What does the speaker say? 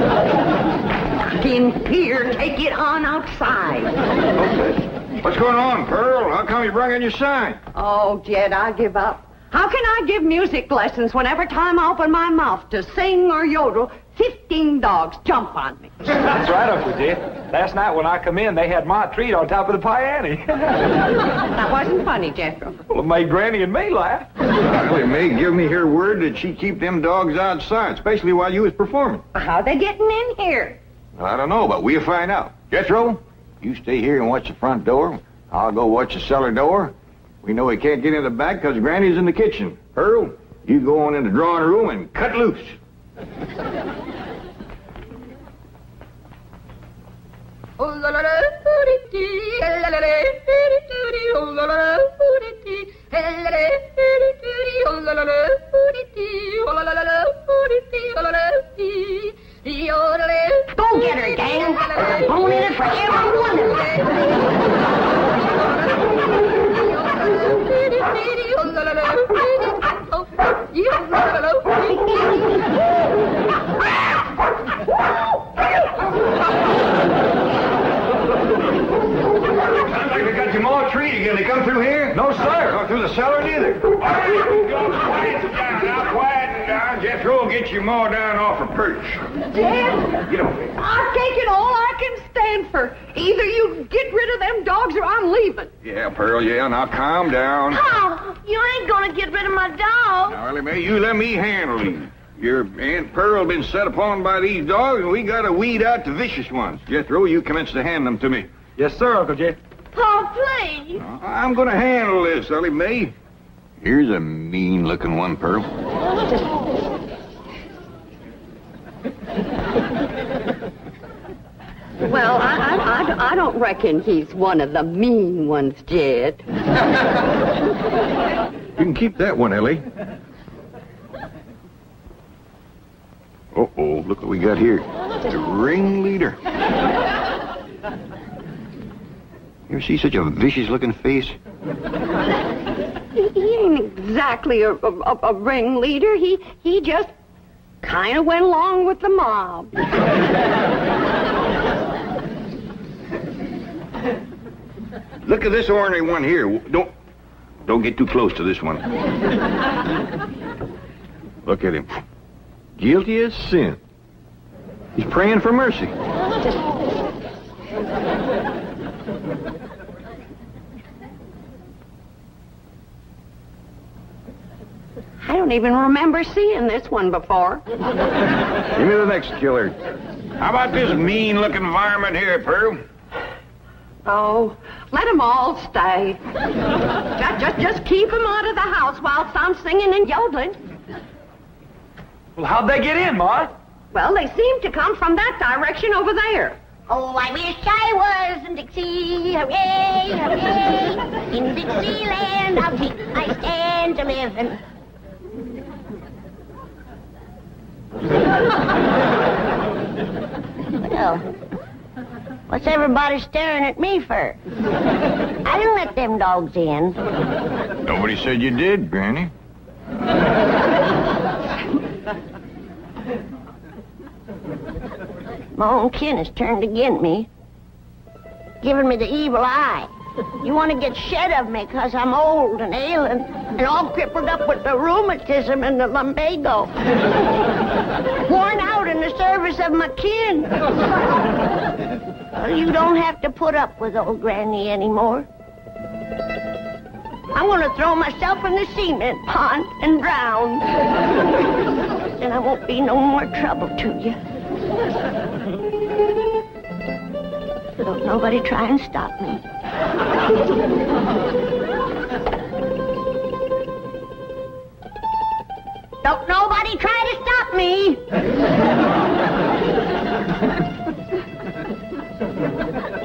In here, take it on outside. Okay. What's going on, Pearl? How come you brought in your sign? Oh, Jed, I give up. How can I give music lessons when every time I open my mouth to sing or yodel, 15 dogs jump on me? That's right, Uncle Jed. Last night when I come in, they had my treat on top of the piano. That wasn't funny, Jethro. well, it made Granny and me laugh. Well, May give me her word that she keep them dogs outside, especially while you was performing. How they getting in here? I don't know, but we'll find out. Jethro, you stay here and watch the front door. I'll go watch the cellar door. We know we can't get in the back because Granny's in the kitchen. Earl, you go on in the drawing room and cut loose. Go get her, gang. In it for like they got your more treat again. They come through here? No, sir. Or through the cellar neither. Quiet down now, quiet down. Jethro will get you more down off a perch. Jed, Get over here. I've taken all I can stand for. Either you get rid of them dogs or I'm leaving. Yeah, Pearl, yeah. Now calm down. Oh, you ain't gonna get rid of my dog. Now, Ellie Mae, you let me handle him. Your Aunt Pearl been set upon by these dogs, and we gotta weed out the vicious ones. Jethro, you commence to hand them to me. Yes, sir, Uncle Jed. Oh, please. Uh, I'm gonna handle this, Ellie Mae. Here's a mean-looking one, Pearl. Well, I, I, I, I don't reckon he's one of the mean ones, Jed. You can keep that one, Ellie. Uh-oh, look what we got here. The ringleader. You ever see such a vicious-looking face? He, he ain't exactly a, a, a ringleader. He, he just kind of went along with the mob. Look at this ornery one here. Don't, don't get too close to this one. Look at him. Guilty as sin. He's praying for mercy. I don't even remember seeing this one before. Give me the next killer. How about this mean-looking varmint here, Pearl? Oh, let them all stay. just, just, just keep 'em out of the house whilst I'm singing and yodeling. Well, how'd they get in, Ma? Well, they seem to come from that direction over there. Oh, I wish I was in Dixie, hooray, hooray. In Dixieland, I'll take my stand to living. Well, what's everybody staring at me for? I didn't let them dogs in. Nobody said you did, Granny. My own kin has turned against me, giving me the evil eye. You want to get shed of me because I'm old and ailing and all crippled up with the rheumatism and the lumbago. Worn out in the service of my kin. Well, you don't have to put up with old Granny anymore. I'm going to throw myself in the cement pond and drown. then I won't be no more trouble to you. Don't nobody try and stop me. Don't nobody try to stop me.